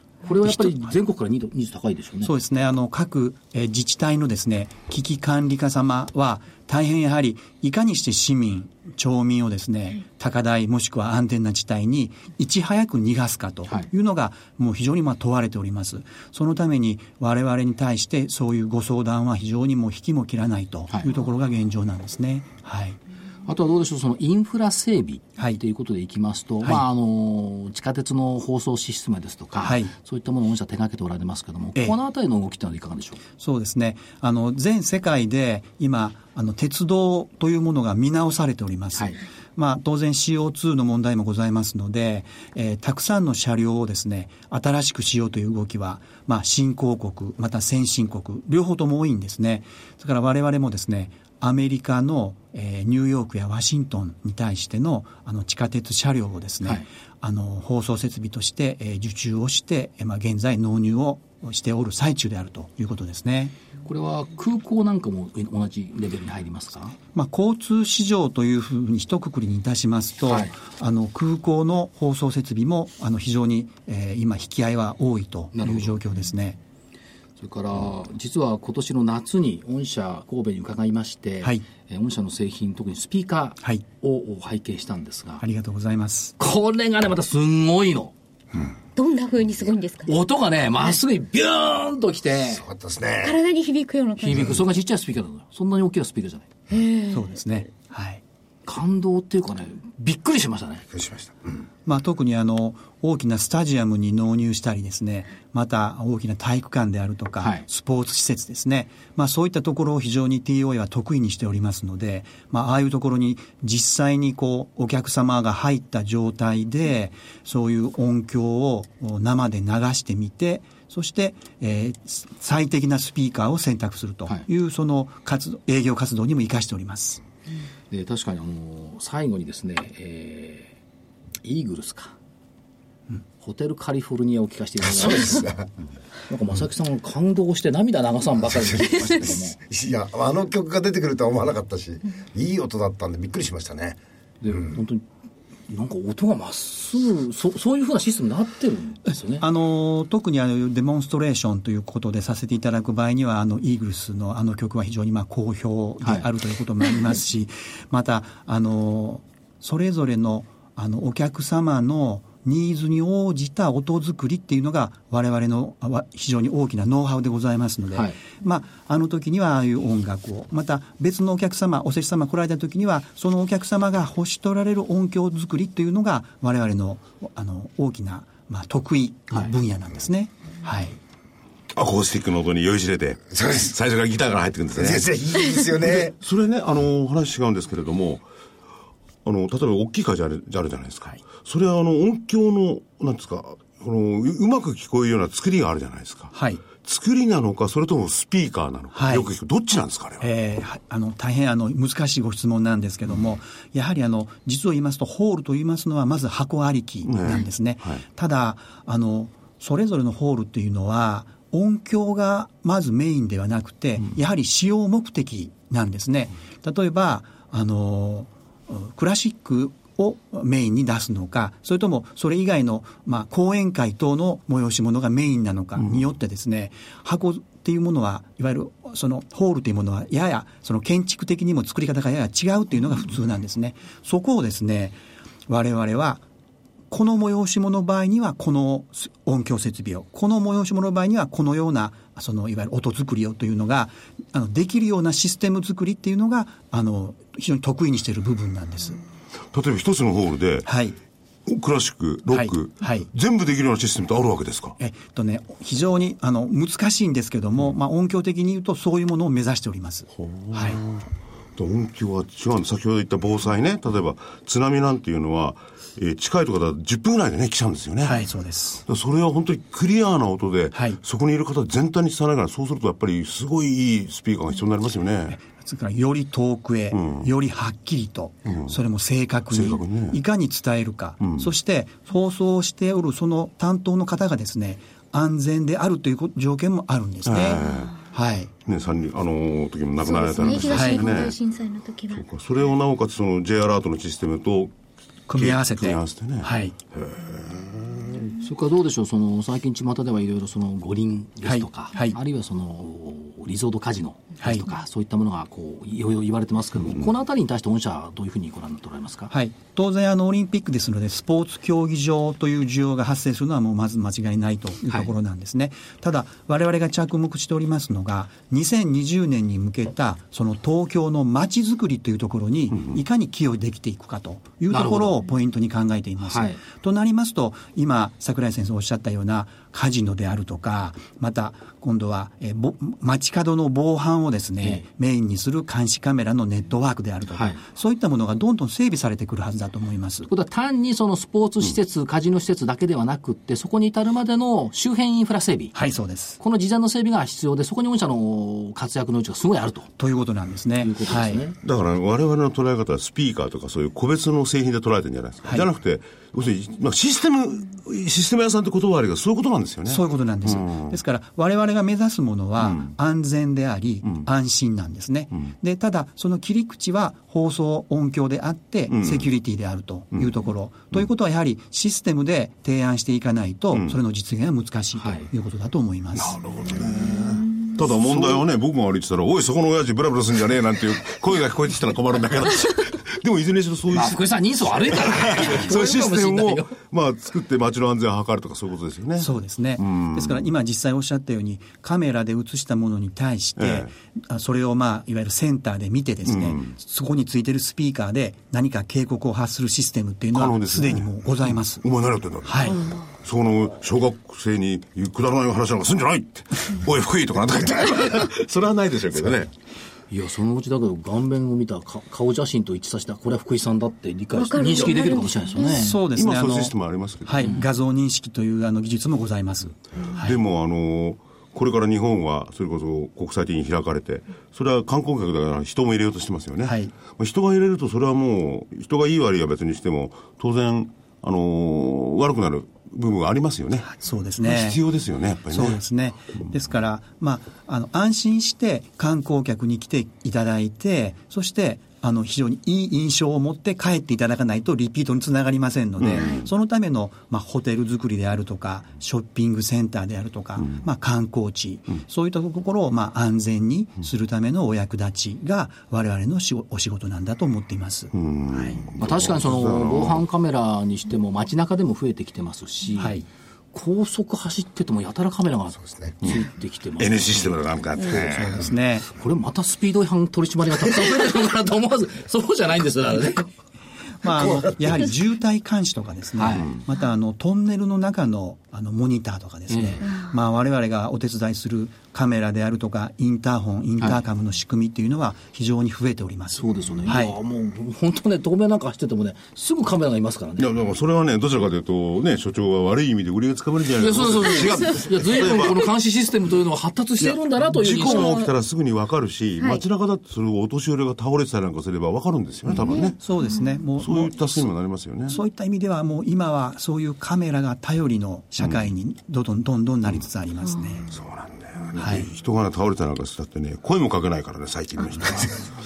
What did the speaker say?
これはやっぱり全国からニーズニーズ高いでしょうね。そうですね、あの各えー自治体のですね危機管理課様は、大変やはりいかにして市民、町民をですね高台、もしくは安全な地帯にいち早く逃がすかとはいいうのが、もう非常にまあ問われております、そのために我々に対して、そういうご相談は非常にもう引きも切らないとはいいうところが現状なんですね。はいあとはどうでしょう、そのインフラ整備はいということでいきますと、いまあ、あの地下鉄の放送システムですとか、はいそういったものを御社手掛けておられますけども、ええこのあたりの動きというのはいかがでしょうそうですね。あの、全世界で今、あの、鉄道というものが見直されております。はいまあ、当然 CO2 の問題もございますので、えーたくさんの車両をですね、新しくしようという動きは、まあ、新興国、また先進国、両方とも多いんですね。だから我々もですね、アメリカの、えーニューヨークやワシントンに対してのあの地下鉄車両をですね、あの放送設備として、えー受注をして、えーまあ、現在納入をしておる最中であるということですね。これは空港なんかも同じレベルに入りますかまあ、交通市場というふうに一括りにいたしますと、あの空港の放送設備もあの非常に、えー今、引き合いは多いという状況ですね。それから、実は今年の夏に御社神戸に伺いまして、はいえー御社の製品特にスピーカはいーを拝見したんですが、ありがとうございます。これがねまたすんごいのどんな風にすごいんですか音がねまっすぐにビューンときてよかったですね。体に響くような感じ。響くそれがちっちゃいスピーカーなのよそんなに大きなスピーカーじゃないそうですね。はい。感動っていうかねびっくりしましたねよしました。うんまあ、特にあの大きなスタジアムに納入したりですねまた大きな体育館であるとか、はいスポーツ施設ですね、まあ、そういったところを非常に TOA は得意にしておりますので、まあ、ああいうところに実際にこうお客様が入った状態でそういう音響をお生で流してみてそして、えー最適なスピーカーを選択するという、その活動営業活動にも生かしております。で確かにあの最後にですね、えーイーグルスか、ホテルカリフォルニアを聞かせていただいたんですが なんか正木さんが感動して涙流さんばかりでしたけどもいや、あの曲が出てくるとは思わなかったし、いい音だったんでびっくりしましたね。で、本当になんか音がまっすぐそそういうふうなシステムになってるんですよねあの特にあのデモンストレーションということでさせていただく場合にはあのイーグルスのあの曲は非常にまあ好評であるということもありますし、またあのそれぞれのあのお客様のニーズに応じた音作りっていうのが我々のあわ非常に大きなノウハウでございますので、はいまあ、あの時にはああいう音楽をまた別のお客様お施主様来られた時にはそのお客様が欲しとられる音響作りというのが我々のあの大きな、まあ、得意な分野なんですね。はいアコースティックの音に酔いしれてそうです最初からギターから入ってくるんですね先生、いいですよね。それねあの話違うんですけれどもあの例えば大きい会社あるじゃあるじゃないですか、それはあの音響のなんですかこのううまく聞こえるような作りがあるじゃないですか、はい作りなのかそれともスピーカーなのか、はいよく聞くどっちなんですかあれは、えーはあの大変あの難しいご質問なんですけども、やはりあの実を言いますとホールと言いますのはまず箱ありきなんですね、ただあのそれぞれのホールっていうのは音響がまずメインではなくて、やはり使用目的なんですね例えばあのクラシックをメインに出すのか、それともそれ以外の、まあ、講演会等の催し物がメインなのかによってですね、箱っていうものは、いわゆるそのホールというものは、ややその建築的にも作り方がやや違うというのが普通なんですね。そこをですね、我々はこの催し物の場合にはこの音響設備をこの催し物の場合にはこのようなそのいわゆる音作りをというのがあのできるようなシステム作りっていうのがあの非常に得意にしている部分なんです。例えば一つのホールで、はいクラシックロック、はいはい全部できるようなシステムってあるわけですかえっとね、非常にあの難しいんですけども、まあ、音響的に言うとそういうものを目指しております。はい音響は違うんです先ほど言った防災ね例えば津波なんていうのは、えー近いところだと10分ぐらいでね来ちゃうんですよね、はい、そうですだからそれは本当にクリアな音で、はいそこにいる方全体に伝わらないから、そうするとやっぱりすごいいいスピーカーが必要になりますよね。それからより遠くへ、よりはっきりと、それも正確に正確にねいかに伝えるか、そして放送をしておるその担当の方がですね安全であるということ条件もあるんですね。はいね、三人、あのー時も亡くなられたそうですね。ら東日本ね大震災の時は。そうかそれをなおかつその J アラートのシステムと組み合わせて組み合わせてねはいそれからどうでしょうその最近巷ではいろいろその五輪ですとか、はいはいあるいはそのリゾートカジノですとか、そういったものがこういろいろ言われてますけども、この辺りに対して御社はどういうふうにご覧になっておられますか、はい、当然あの、オリンピックですので、スポーツ競技場という需要が発生するのは、もうまず間違いないというところなんですね、ただ、我々が着目しておりますのが、2020年に向けたその東京の街づくりというところに、いかに寄与できていくかというところをポイントに考えています。はいとなりますと、今、櫻井先生おっしゃったような、カジノであるとか、また今度は、えーぼ街角の防犯をですね、メインにする監視カメラのネットワークであるとか、はいそういったものがどんどん整備されてくるはずだと思いますという。ことは単にそのスポーツ施設、カジノ施設だけではなくって、そこに至るまでの周辺インフラ整備、はい、そうです。この事前の整備が必要で、そこに御社の活躍のうちがすごいあると。ということなんですね。はい。だから我々の捉え方はスピーカーとかそういう個別の製品で捉えてるんじゃないですか、じゃなくて要するに、まあ、システムシステム屋さんって言葉はあるけどそういうことなんですよねそういうことなんです。ですから、我々が目指すものは安全であり、安心なんですね。で、ただ、その切り口は放送音響であって、セキュリティであるというところ。ということは、やはりシステムで提案していかないと、それの実現は難しいということだと思います。ただ問題はね僕が歩いてたら「おいそこの親父ブラブラすんじゃねえ」なんていう声が聞こえてきたら困るんだけどでもいずれにしろそういうま あ、システ福井さん、人相悪いからねムそういうシステムそういうかもしをれないよ、まあ、作って街の安全を図るとかそういうことですよねそうですね、ですから今、実際おっしゃったように、カメラで映したものに対して、えあそれを、まあ、いわゆるセンターで見て、ですね、そこについてるスピーカーで何か警告を発するシステムっていうの可能は、ですすねでにもうございます。お前何やってんだはいそこの小学生にくだらない話なんかすんじゃない って「おい福井」とかなんとか言って それはないでしょうけどねいや、そのうちだけど、顔面を見たか顔写真と一致させた、これは福井さんだって理解しわかる認識できるかもしれないですよね。そうですね今そういうあのシステムありますけどはい、画像認識というあの技術もございます。でもあのこれから日本はそれこそ国際的に開かれてそれは観光客だから人も入れようとしてますよね、はいまあ人が入れるとそれはもう人がいい悪いは別にしても当然あの悪くなる部分はありますよねそうですね必要ですよねやっぱりねそうですね。ですから、まあ、あの、安心して観光客に来ていただいて、そして、あの、非常にいい印象を持って帰っていただかないとリピートにつながりませんので、そのための、まあ、ホテル作りであるとか、ショッピングセンターであるとか、まあ、観光地、そういったところを、まあ、安全にするためのお役立ちが、我々の仕お仕事なんだと思っています。はい。まあ、確かにその防犯カメラにしても街中でも増えてきてますし、はい高速走っててもやたらカメラがついてきてます N システムだなんかあってねですね。これまたスピード違反取り締まりがたくさん増えてるのかなと思わず、そうじゃないんですよ、だからね。まあ、あのやはり渋滞監視とかですね、はいまたあのトンネルの中のあのモニターとかですね、まあ、我々がお手伝いするカメラであるとか、インターホン、インターカムの仕組みっていうのは、非常に増えております。そうですよね。はいい、や、もう本当ね、透明なんか走っててもね、すぐカメラがいますからいね。やだからそれはねどちらかというとね所長は悪い意味で売りがつかまれるんじゃないいや、かとそうそうそう。違うんですいや、ずいぶんこの監視システムというのは発達してるんだなという事印故象が起きたらすぐに分かるし、街中だってそれをお年寄りが倒れてたりなんかすれば分かるんですよね、多分ね。そうですね、もうそういった助けにもなりますよね。そういった意味では、もう今はそういうカメラが頼りの社会にどんどんどんどんなりつつありますね。そうなんだよね、人がね倒れたなんかしたってね、声もかけないからね、最近の人は。